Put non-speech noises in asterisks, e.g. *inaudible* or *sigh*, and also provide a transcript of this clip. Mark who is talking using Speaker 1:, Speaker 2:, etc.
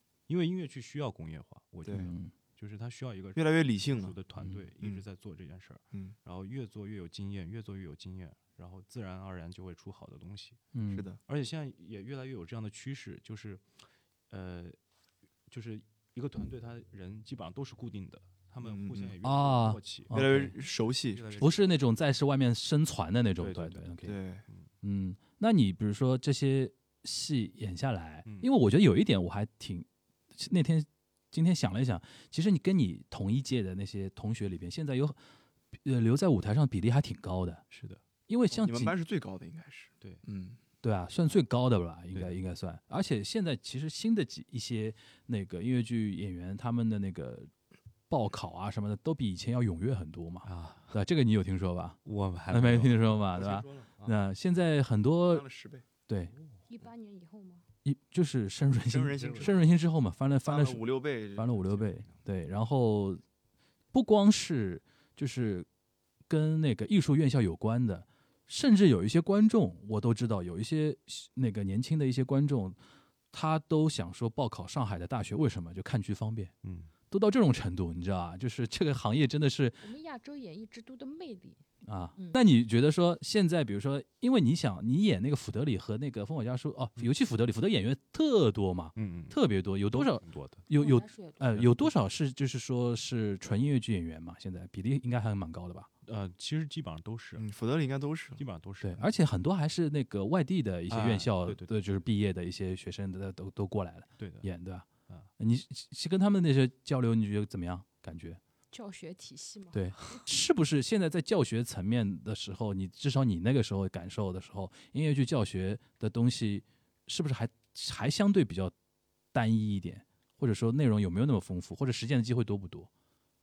Speaker 1: 因为音乐剧需要工业化，我觉
Speaker 2: 对
Speaker 1: 得
Speaker 3: 嗯
Speaker 1: 就是它需要一个
Speaker 2: 越来越理性
Speaker 1: 成熟
Speaker 2: 了。
Speaker 1: 的团
Speaker 3: 嗯
Speaker 1: 队一直
Speaker 2: 嗯
Speaker 1: 在做这件事儿，
Speaker 2: 嗯，
Speaker 1: 然后越做越有经验，越做越有经验，然后自然而然就会出好的东西。
Speaker 3: 嗯，
Speaker 2: 是，的，
Speaker 1: 而且现在也越来越有这样的趋势，就是，呃，就是一个团队，他人基本上都是固定的，他们互相
Speaker 2: 嗯嗯
Speaker 1: 也越来越
Speaker 2: 哦
Speaker 3: 啊
Speaker 1: 有默契，
Speaker 3: 啊
Speaker 2: 越来
Speaker 3: OK
Speaker 2: 越熟悉
Speaker 1: 越。来越
Speaker 3: 不是那种在是外面生传的那种，
Speaker 1: 对
Speaker 3: 对
Speaker 1: 对
Speaker 3: 对
Speaker 1: 对
Speaker 3: o k
Speaker 2: 对，
Speaker 3: 嗯，那你比如说这些戏演下来，
Speaker 1: 嗯
Speaker 3: 因为我觉得有一点我还挺那天今天想了一想，其实你跟你同一届的那些同学里边，现在有呃留在舞台上比例还挺高的，
Speaker 1: 是的，
Speaker 3: 因为像
Speaker 2: 哦你们
Speaker 3: 几
Speaker 2: 班是最高的，应该是。
Speaker 1: 对，
Speaker 2: 嗯，
Speaker 3: 对啊，算最高的吧，应
Speaker 1: 对
Speaker 3: 该应该算。而且现在其实新的几一些那个音乐剧演员他们的那个报考啊什么的，都比以前要踊跃很多嘛，
Speaker 1: 啊，
Speaker 3: 对吧？这个你有听说吧？
Speaker 1: 我们还
Speaker 3: 那没
Speaker 1: 有
Speaker 3: 听说嘛，
Speaker 2: 我
Speaker 3: 对
Speaker 2: 先
Speaker 3: 吧？呃
Speaker 2: 说了啊
Speaker 3: 那现在很多
Speaker 2: 翻了十倍，
Speaker 3: 对
Speaker 4: 一八年以后吗？
Speaker 3: 一就是深 *laughs* 入人心
Speaker 2: 深入人心之后，
Speaker 3: 深入人心之后嘛，翻了翻
Speaker 2: 翻
Speaker 3: 了
Speaker 2: 了
Speaker 3: 十
Speaker 2: 五六倍，
Speaker 3: 翻了五六倍，对。然后不光是就是跟那个艺术院校有关的，甚至有一些观众我都知道，有一些那个年轻的一些观众，他都想说报考上海的大学，为什么？就看剧方便，
Speaker 1: 嗯，
Speaker 3: 都到这种程度，你知道吧？就是这个行业真的是
Speaker 4: 我们亚洲演艺之都的魅力，
Speaker 3: 啊
Speaker 4: 嗯。
Speaker 3: 那你觉得说现在，比如说，因为你想你演那个福德里和那个烽火家书
Speaker 2: 嗯
Speaker 3: 哦，尤其福德里，福德演员特多嘛，
Speaker 1: 嗯嗯，
Speaker 3: 特别多，有多少？
Speaker 1: 挺多的，
Speaker 3: 有有
Speaker 4: 我来说也
Speaker 3: 呃，有多少是就是说是纯音乐剧演员嘛？现在比例应该还蛮高的吧？
Speaker 1: 呃，其实基本上都是，
Speaker 2: 嗯，福德里应该都是了。
Speaker 1: 基本上都是
Speaker 3: 对，，而且很多还是那个外地的一些院
Speaker 1: 哎
Speaker 3: 校，
Speaker 1: 对对对
Speaker 3: 就是毕业的一些学生的都都过来了
Speaker 1: 对的，
Speaker 3: 演，对吧？
Speaker 1: 啊
Speaker 3: 你是是跟他们那些交流，你觉得怎么样？感觉
Speaker 4: 教学体系吗？
Speaker 3: 对是不是现在在教学层面的时候，你至少你那个时候感受的时候，音乐剧教学的东西是不是还还相对比较单一一点？或者说内容有没有那么丰富，或者实践的机会多不多？